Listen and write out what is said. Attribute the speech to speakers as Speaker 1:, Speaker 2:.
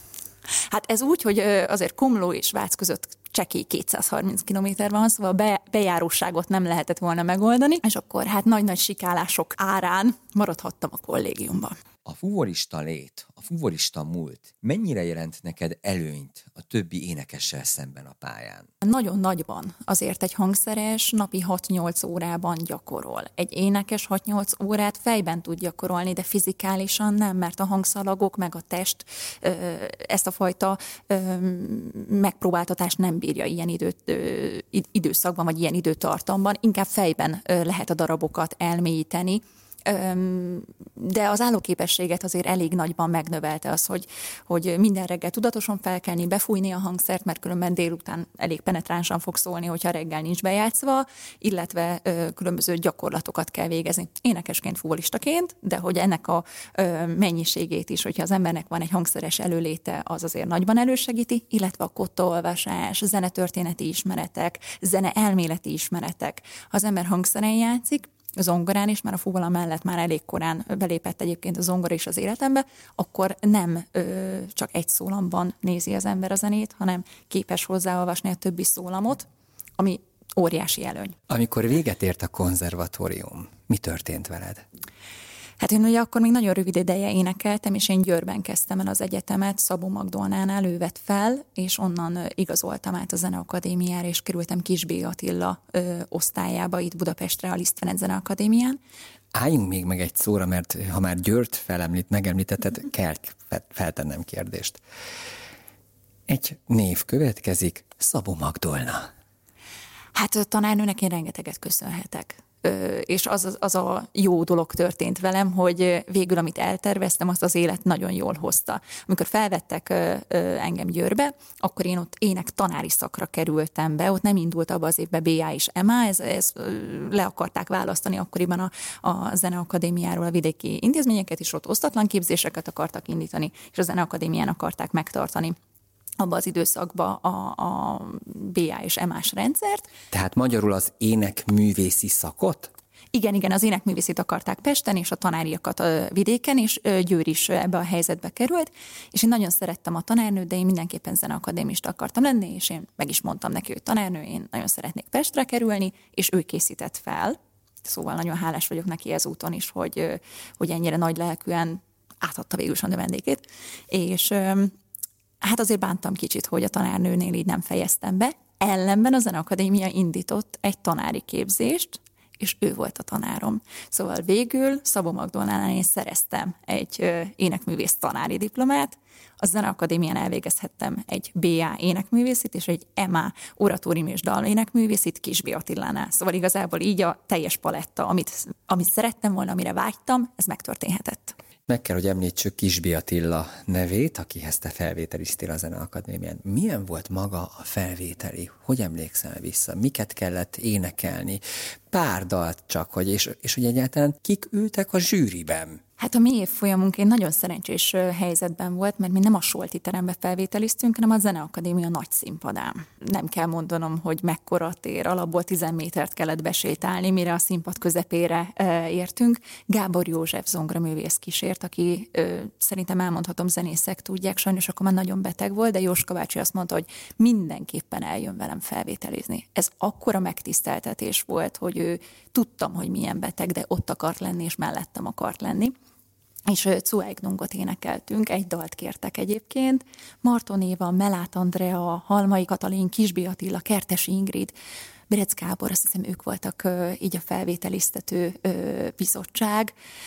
Speaker 1: Hát ez úgy, hogy azért Komló és Vác között csekély 230 km van, szóval be, bejáróságot nem lehetett volna megoldani, és akkor hát nagy-nagy sikálások árán maradhattam a kollégiumban.
Speaker 2: A fuvorista lét, a fuvorista múlt mennyire jelent neked előnyt a többi énekessel szemben a pályán?
Speaker 1: Nagyon nagyban. Azért egy hangszeres napi 6-8 órában gyakorol. Egy énekes 6-8 órát fejben tud gyakorolni, de fizikálisan nem, mert a hangszalagok meg a test ezt a fajta megpróbáltatást nem bírja ilyen időt, időszakban, vagy ilyen időtartamban. Inkább fejben lehet a darabokat elmélyíteni, de az állóképességet azért elég nagyban megnövelte az, hogy, hogy minden reggel tudatosan felkelni, befújni a hangszert, mert különben délután elég penetránsan fog szólni, hogyha reggel nincs bejátszva, illetve különböző gyakorlatokat kell végezni. Énekesként, futbolistaként, de hogy ennek a mennyiségét is, hogyha az embernek van egy hangszeres előléte, az azért nagyban elősegíti, illetve a kottaolvasás, zenetörténeti ismeretek, zene elméleti ismeretek. Ha az ember hangszeren játszik, zongorán is, mert a fuvola mellett már elég korán belépett egyébként a zongora is az életembe, akkor nem ö, csak egy szólamban nézi az ember a zenét, hanem képes hozzáolvasni a többi szólamot, ami óriási előny.
Speaker 3: Amikor véget ért a konzervatórium, mi történt veled?
Speaker 1: Hát én ugye akkor még nagyon rövid ideje énekeltem, és én Győrben kezdtem el az egyetemet, Szabó Magdolnánál ő vett fel, és onnan igazoltam át a Zeneakadémiára, és kerültem Kisbé Attila ö, osztályába itt Budapestre a Liszt Ferenc Zeneakadémián.
Speaker 3: Álljunk még meg egy szóra, mert ha már Győrt felemlít, megemlítetted, kell feltennem kérdést. Egy név következik, Szabó Magdolna.
Speaker 1: Hát tanárnőnek én rengeteget köszönhetek és az, az a jó dolog történt velem, hogy végül, amit elterveztem, azt az élet nagyon jól hozta. Amikor felvettek engem Győrbe, akkor én ott ének tanári szakra kerültem be, ott nem indult abba az évben BA és MA, ez, ez le akarták választani akkoriban a, a Zeneakadémiáról a vidéki intézményeket, és ott osztatlan képzéseket akartak indítani, és a Zeneakadémián akarták megtartani abba az időszakba a, a BA és MA-s rendszert.
Speaker 3: Tehát magyarul az ének művészi szakot?
Speaker 1: Igen, igen, az énekművészét akarták Pesten, és a tanáriakat a vidéken, és Győr is ebbe a helyzetbe került, és én nagyon szerettem a tanárnőt, de én mindenképpen zeneakadémista akartam lenni, és én meg is mondtam neki, hogy tanárnő, én nagyon szeretnék Pestre kerülni, és ő készített fel. Szóval nagyon hálás vagyok neki ezúton is, hogy, hogy ennyire nagy lelkűen átadta végül is a növendékét. És hát azért bántam kicsit, hogy a tanárnőnél így nem fejeztem be. Ellenben a Zeneakadémia indított egy tanári képzést, és ő volt a tanárom. Szóval végül Szabó Magdolnánál én szereztem egy énekművész tanári diplomát, a Zeneakadémián elvégezhettem egy BA énekművészit és egy MA oratórium és dal énekművészit Kisbi Attilánál. Szóval igazából így a teljes paletta, amit, amit szerettem volna, amire vágytam, ez megtörténhetett.
Speaker 3: Meg kell, hogy említsük Kisbi Attila nevét, akihez te felvételiztél a Zeneakadémián. Milyen volt maga a felvételi? Hogy emlékszel vissza? Miket kellett énekelni? Pár dalt csak, hogy és, és hogy egyáltalán kik ültek a zsűriben?
Speaker 1: Hát a mi évfolyamunk egy nagyon szerencsés helyzetben volt, mert mi nem a Solti terembe felvételiztünk, hanem a Zeneakadémia nagy színpadán. Nem kell mondanom, hogy mekkora tér, alapból 10 métert kellett besétálni, mire a színpad közepére értünk. Gábor József zongra művész kísért, aki szerintem elmondhatom zenészek tudják, sajnos akkor már nagyon beteg volt, de Jóska bácsi azt mondta, hogy mindenképpen eljön velem felvételizni. Ez akkora megtiszteltetés volt, hogy ő tudtam, hogy milyen beteg, de ott akart lenni, és mellettem akart lenni és Cueignungot énekeltünk, egy dalt kértek egyébként. Marton Éva, Melát Andrea, Halmai Katalin, Kisbi Attila, Kertesi Ingrid, Berec Gábor, azt hiszem ők voltak így a felvételiztető bizottság.